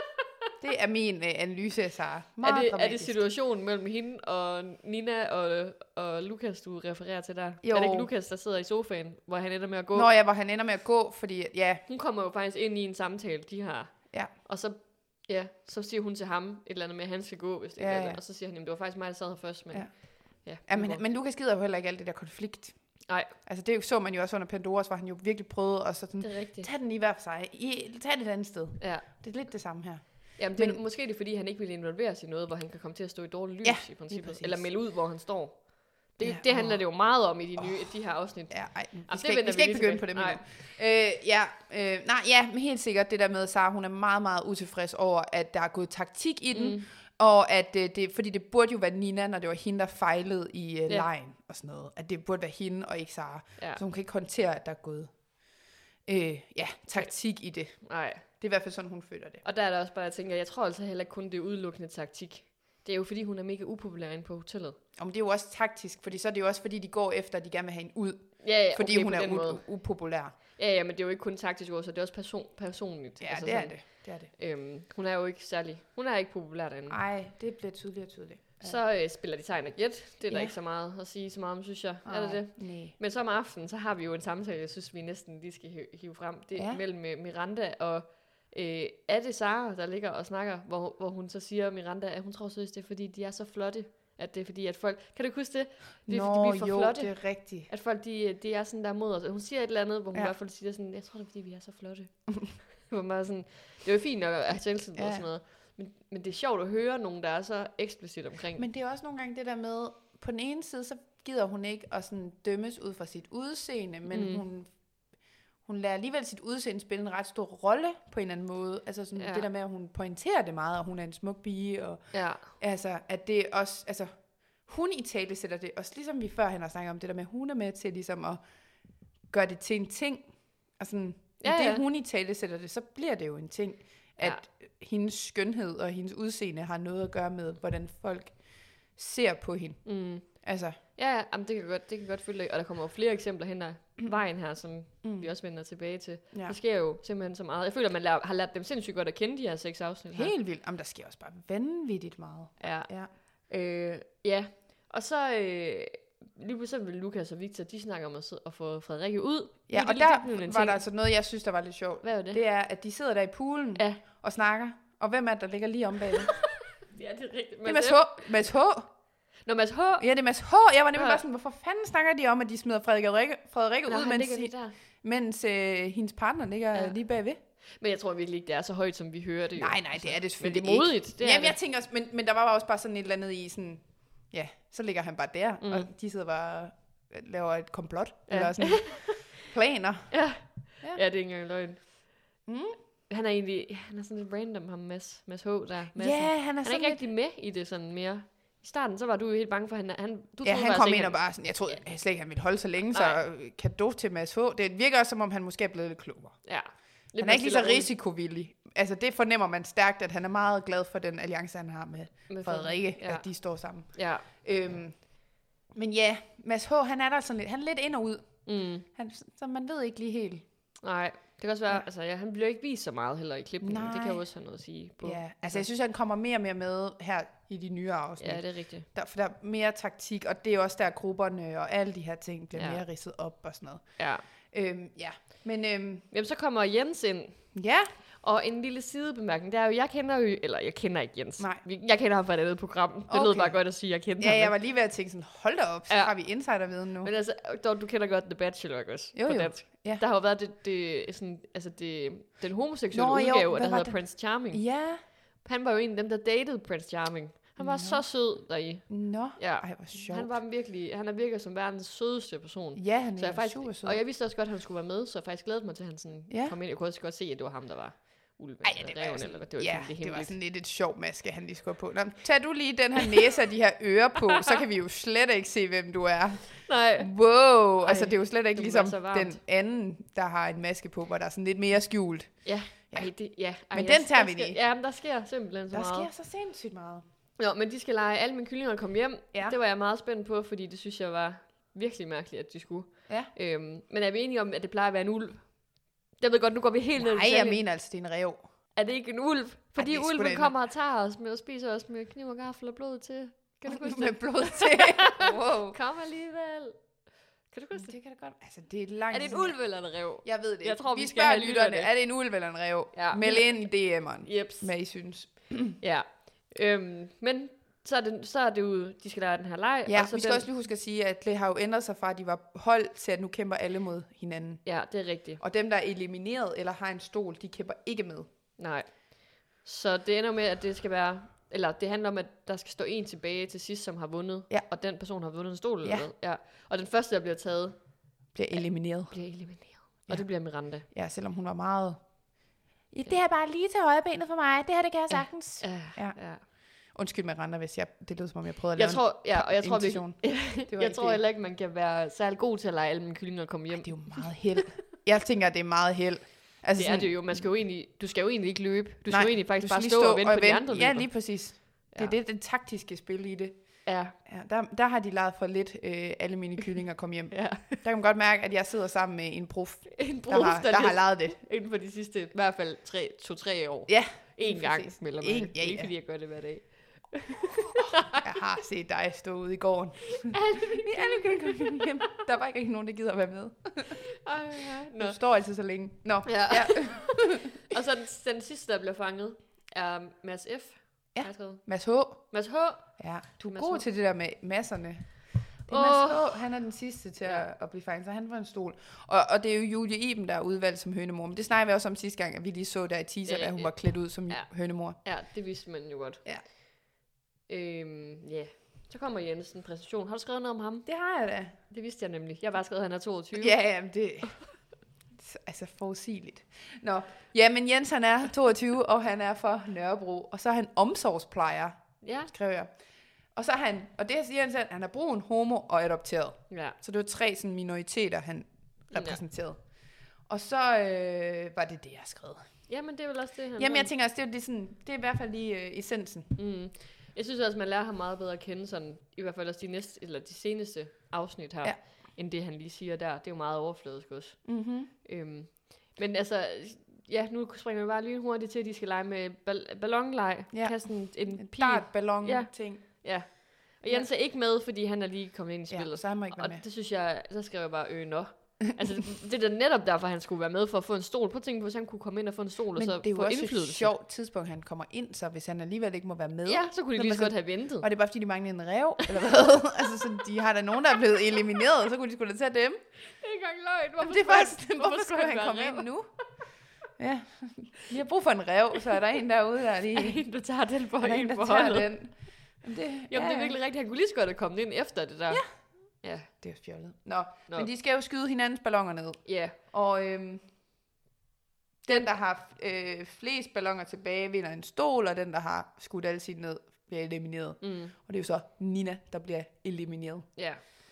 det er min øh, analyse af Sara. Meget Er det, er det dramatisk. situationen mellem hende og Nina og, og Lukas, du refererer til der? Jo. Er det ikke Lukas, der sidder i sofaen, hvor han ender med at gå? Nå ja, hvor han ender med at gå, fordi ja, Hun kommer jo faktisk ind i en samtale, de har. Ja. Og så, ja, så siger hun til ham et eller andet med, at han skal gå, hvis det Ja, ja, er ja. det. Og så siger han, at det var faktisk mig, der sad her først. Men, Ja. ja. Ja, ja men, men Lukas gider jo heller ikke alt det der konflikt. Nej. Altså det så man jo også under Pandoras, hvor han jo virkelig prøvede at sådan, det er rigtigt. tag den i hver for sig, I, tag det et andet sted. Ja. Det er lidt det samme her. Jamen, det er, Men- måske er det fordi, han ikke vil involvere sig i noget, hvor han kan komme til at stå i dårligt lys Ja, i lige princippet. præcis. Eller melde ud, hvor han står. Det, Ja, ja, det handler åh. det jo meget om i de, nye, de her afsnit. Ja, ej, vi det skal, ikke, vender vi skal vi ikke lige begynde på det tilbage. med. Øh, ja, øh, nej, ja, men helt sikkert det der med, at Sara, hun er meget, meget utilfreds over, at der er gået taktik i den, mm. og at øh, det, fordi det burde jo være Nina, når det var hende, der fejlede i øh, Ja. lejen og sådan noget. At det burde være hende og ikke Sara. Ja. Så hun kan ikke håndtere, at der er gået øh, ja, taktik i det. Nej. Det er i hvert fald sådan, hun føler det. Og der er der også bare, jeg tænker, jeg tror altså heller ikke kun, det er udelukkende taktik. Det er jo fordi, hun er mega upopulær inde på hotellet. Om det er jo også taktisk, fordi så er det jo også, fordi de går efter, at de gerne vil have hende ud, Ja, ja, fordi okay, hun på er den måde. Altså, u- upopulær. Ja, ja, men det er jo ikke kun taktisk også, det er også person, personligt. Ja, det er altså sådan, det. det er det. Øhm, hun er jo ikke særlig, hun er ikke populær derinde. Ej, det bliver tydeligere og tydeligere. Så øh, spiller de tegn og gæt. Det er der Ja. ikke så meget at sige så meget om, synes jeg. Er det det? Nej. Men så om aftenen, så har vi jo en samtale, jeg synes, vi næsten lige skal hi- hive frem. Det er Ja. ja. mellem øh, Miranda og... Øh, er det Sara, der ligger og snakker, hvor, hvor hun så siger, Miranda, at hun tror seriøst, det er fordi, de er så flotte. At det er fordi, at folk... Kan du ikke huske det? Det er Nå, fordi, vi er for jo, flotte. det er rigtigt. At folk, de, øh, de er sådan der mod os. Hun siger et eller andet, hvor hun Ja. ja. i hvert fald siger sådan, jeg tror det er, fordi vi er så flotte. hvor man er sådan, det er jo fint nok at have selvtillid ja. Ja. og sådan noget. Men, men det er sjovt at høre nogen, der er så eksplicit omkring. Men, Men det er også nogle gange det der med, på den ene side, så gider hun ikke at sådan dømmes ud fra sit udseende, men mm. Mm. hun, hun lader alligevel sit udseende spille en ret stor rolle på en eller anden måde. Altså sådan ja. Ja. det der med, at hun pointerer det meget, og hun er en smuk pige, og ja, altså, at det også, altså, hun i tale sætter det, også ligesom vi førhen har snakket om det der med, hun er med til ligesom at gøre det til en ting, og sådan, ja, Ja, det ja. hun i tale sætter det, så bliver det jo en ting, at hendes skønhed og hendes udseende har noget at gøre med, hvordan folk ser på hende. mm, Altså, ja, ja jamen, det kan godt, det kan godt følge. Og der kommer jo flere eksempler hen ad vejen her, som Mm. mm. vi også vender tilbage til. Ja. ja. Det sker jo simpelthen så meget. Jeg føler, at man lærer, har lært dem sindssygt godt at kende, de her seks afsnit her. helt vildt. Jamen, der sker også bare vanvittigt meget. Ja. Ja. Øh, ja. Og så øh, lige pludselig vil Lukas og Victor, de snakker om at, sidde og få Frederikke ud. Nu Ja, er det og lige- det er der blevet en var ting. der altså noget, jeg synes, der var lidt sjovt. Hvad er det? Det er, at de sidder der i poolen Ja. og snakker, og hvem er det, der ligger lige om bagved? Ja, det er rigtigt. Det Mads er Mads H. H. Mads H. Nå, Mads H. Ja, det er Mads H. Jeg var nemlig Ja. bare sådan, hvorfor fanden snakker de om, at de smider Frederikke, Frederikke Nå, ud, han mens, ligger lige der. mens øh, hendes partner ligger ja. Ja. lige bagved? Men jeg tror virkelig ikke, det er så højt, som vi hører det. jo. altså, Nej, nej, det er det Men det selvfølgelig er modigt. Det ikke. er Jamen, jeg det. tænker også, men, men der var også bare sådan et eller andet i sådan, ja, så ligger han bare der, mm. Mm. og de sidder bare og laver et komplot, ja. Ja. eller sådan planer. Ja. Ja. ja. det er ikke engang løgn. Mm. Han er egentlig, ja, han er sådan lidt random, ham Mads, Mads H. der. Madsen. Ja, han er han er sådan ikke lidt, rigtig med i det sådan mere. I starten, så var du jo helt bange for, at han... han du ja, troede han faktisk kom ikke, ind og han- bare sådan, jeg troede slet ikke, han ville holde så længe, Nej. så kado til Mads H. Det virker også, som om han måske er blevet lidt klogere. Ja. Lidt han er mere ikke lige stille så og roligt risikovillig. Altså, det fornemmer man stærkt, at han er meget glad for den alliance, han har med med Frederikke, ja. Ja. at de står sammen. ja. Øhm, men ja, Mads H., han er der sådan lidt, han er lidt ind og ud. Mm. Han, så man ved ikke lige helt. Nej, det kan også være, ja. altså ja, han bliver ikke vist så meget heller i klippen. Det kan Nej. jo også have noget at sige på. Ja, altså jeg synes, han kommer mere og mere med her i de nye afsnit. ja det er rigtigt. Der, for der er mere taktik, og det er også der, grupperne og alle de her ting bliver Ja. mere ridset op og sådan noget. Ja. Øhm, ja, men øhm, Jamen, så kommer Jens ind, ja, og en lille sidebemærkning, det er jo, jeg kender jo, eller jeg kender ikke Jens. Nej. Vi- Jeg kender ham fra et andet program. Det okay. lød Okay. bare godt at sige, at jeg kendte ham. ja, ikke? jeg var lige ved at tænke sådan, hold da op, så Ja. har vi insiderviden nu. Men altså, dog, du kender godt The Bachelor ikke også? Jo, på jo. Dansk. Ja. Der har jo været det, det, sådan, altså det, den homoseksuelle Nå, jo, udgave, hvad der var hedder det? Prince Charming. Ja, Han var jo en af dem, der datede Prince Charming. Han var Nå. så sød deri. nå, Ja. ej, hvor sjovt. Han var virkelig, han er virkelig som verdens sødeste person. ja, han Så er jeg faktisk, super sød. og jeg vidste også godt, at han skulle være med, så jeg faktisk glædede mig til, at han sådan Ja. kom ind. Jeg kunne også godt se, at det var ham, der var ulven. Ej, ja, eller det var, ræven, sådan, eller, hvad- det var, ja, sådan, det var hemmelige. sådan lidt et sjov maske, han lige skulle have på. Nå, men tag du lige den her næse og de her ører på, så kan vi jo slet ikke se, hvem du er. Nej, Wow, Ej, Ej, altså det er jo slet det ikke må ligesom være så varmt. den anden, der har en maske på, hvor der er sådan lidt mere skjult. ja. Ja. Ej, det, ja. Ej, Men ja, den tager der vi sker- lige. Ja, men der sker simpelthen så Der meget. sker så sindssygt meget. Nå, men de skal lege alle mine kyllinger kom hjem. Ja. Det var jeg meget spændt på, fordi det synes jeg var virkelig mærkeligt, at de skulle. Ja. Øhm, men er vi enige om, at det plejer at være en ulv? Jeg ved godt, nu går vi helt ned i Nej, jeg detaljen. mener altså, det er en rev. Er det ikke en ulv? Fordi det er sgu da ulven en- kommer og tager os med og spiser os med kniv og gaffel og blod til. Kan du ikke huske Med det? blod til. wow. Kom alligevel. Kan du ikke huske det? Det kan da godt. Altså, det er langt. Er det en siden- ulv eller en rev? Jeg ved det. Jeg ikke. tror, vi, vi skal spørger have lytterne, lytterne. er det en ulv eller en rev? Ja. Meld ind i DM'eren, Jeps. hvad I synes. Ja. Øhm, men så er, det, så er det jo, de skal lege den her leg. Ja, og så vi skal den, også lige huske at sige, at det har jo ændret sig fra, at de var hold til, at nu kæmper alle mod hinanden. Ja, det er rigtigt. Og dem, der er elimineret eller har en stol, de kæmper ikke med. Nej. Så det ender med, at det skal være... Eller det handler om, at der skal stå en tilbage til sidst, som har vundet. Ja. Og den person har vundet en stol. Ja. Eller hvad? ja. Og den første, der bliver taget, Bliver elimineret. bliver elimineret. Og Ja. det bliver Miranda. Ja, selvom hun var meget... Ja, det her er bare lige til højrebenet for mig. Det her, det kan jeg sagtens. Ja. Ja. ja. Undskyld mig, Randa, hvis jeg, det lød som om, jeg prøvede at lave Jeg tror, ja, og jeg tror, vi, det var jeg ikke tror det. heller ikke, man kan være særlig god til at lege alle mine kyllinger og komme en... hjem. Det er jo meget held. Jeg tænker, at det er meget held. Altså, Det er det jo. Man skal jo egentlig, du skal jo egentlig ikke løbe. Du skal Nej, jo egentlig faktisk skal bare lige stå, og vente på de andre Ja, løber. lige præcis. Det er det, det taktiske spil i det. Ja, Ja, der, der har de leget for lidt øh, alle mine kyllinger kom hjem. ja. Der kan man godt mærke, at jeg sidder sammen med en prof, En brug, der har, der har leget det. inden for de sidste, i hvert fald tre- to-tre år. Ja, En lige gang, præcis. melder En- man. ja, Ikke ja. fordi jeg gør det hver dag. Jeg har set dig stå ude i gården. Vi alle kan komme hjem. Der var ikke rigtig nogen, der gider at være med. Ej, ja. Nå. Du står altid så længe. Nå, Ja. Ja. ja. og så den, den sidste, der bliver fanget, er Mads F. Ja. har jeg skrevet. Mads H. Mads H. Ja, du er Mads god H. til det der med masserne. Det er Mads H. Han er den sidste til Ja. at, at blive fanget, så han får en stol. Og, og det er jo Julie Iben, der er udvalgt som hønemor. Men det snakker vi også om sidste gang, at vi lige så der i teaser, Det er at hun rigtigt. var klædt ud som Ja. ja. hønemor. Ja, det vidste man jo godt. Ja. Øhm, ja. Så kommer Jensen præsentation. Har du skrevet noget om ham? Det har jeg da. Det vidste jeg nemlig. Jeg har bare skrevet, at han er 22. Ja, jamen det... Altså forudsigeligt. Nå, ja, men Jens han er 22, og han er fra Nørrebro, og så er han omsorgsplejer, Ja. skrev jeg. Og så er han, og det siger han selv, han er brun, homo og adopteret. ja. Så det var tre sådan, minoriteter, han repræsenterede. Og så øh, var det det, jeg skrev. Jamen, det er vel også det, han Jamen, jeg tænker også, det er, jo det, sådan, det er i hvert fald lige øh, essensen. mm. jeg synes også, man lærer ham meget bedre at kende, sådan, i hvert fald også de, næste, eller de seneste afsnit her, Ja. ja. end det, han lige siger der. Det er jo meget overfladisk også. Mm-hmm. Øhm, men altså, ja, nu springer vi bare lige hurtigt til, at de skal lege med bal- ballonleg. Ja. Ja. Kaste en, en En pil. dart, ballon, Ja. ting. Ja. Og Jens er ikke med, fordi han er lige kommet ind i Ja, spillet. så han må ikke og være med. det synes jeg, så skrev jeg bare, øh, nå. altså, det er da netop derfor, han skulle være med for at få en stol. Prøv at tænke på, hvis han kunne komme ind og få en stol, Men og så det er jo få også et indflydelse. sjovt tidspunkt, han kommer ind, så hvis han alligevel ikke må være med, Ja, så kunne de Når lige man så godt have ventet. Var det bare, fordi de manglede en rev, eller hvad? altså, så de har der nogen, der er blevet elimineret, så kunne de skulle da tage dem. Det er ikke engang løgn. Hvorfor det er bare sådan, hvorfor, hvorfor skulle han komme ind nu? Ja, vi har brug for en rev, så er der en derude, der er lige... En, der tager den for er der en en, på der holdet. tager den. Jamen, det, Jamen, det er virkelig rigtigt. Han kunne lige så godt have kommet ind efter det der. Ja. Det er jo fjollet. Nå, Nå. Nå, men de skal jo skyde hinandens ballonger ned. Ja. Og øhm, Den, der har øh, flest ballonger tilbage, vinder en stol, og den, der har skudt alle sine ned, bliver elimineret. Mm. Og det er jo så Nina, der bliver elimineret. Ja.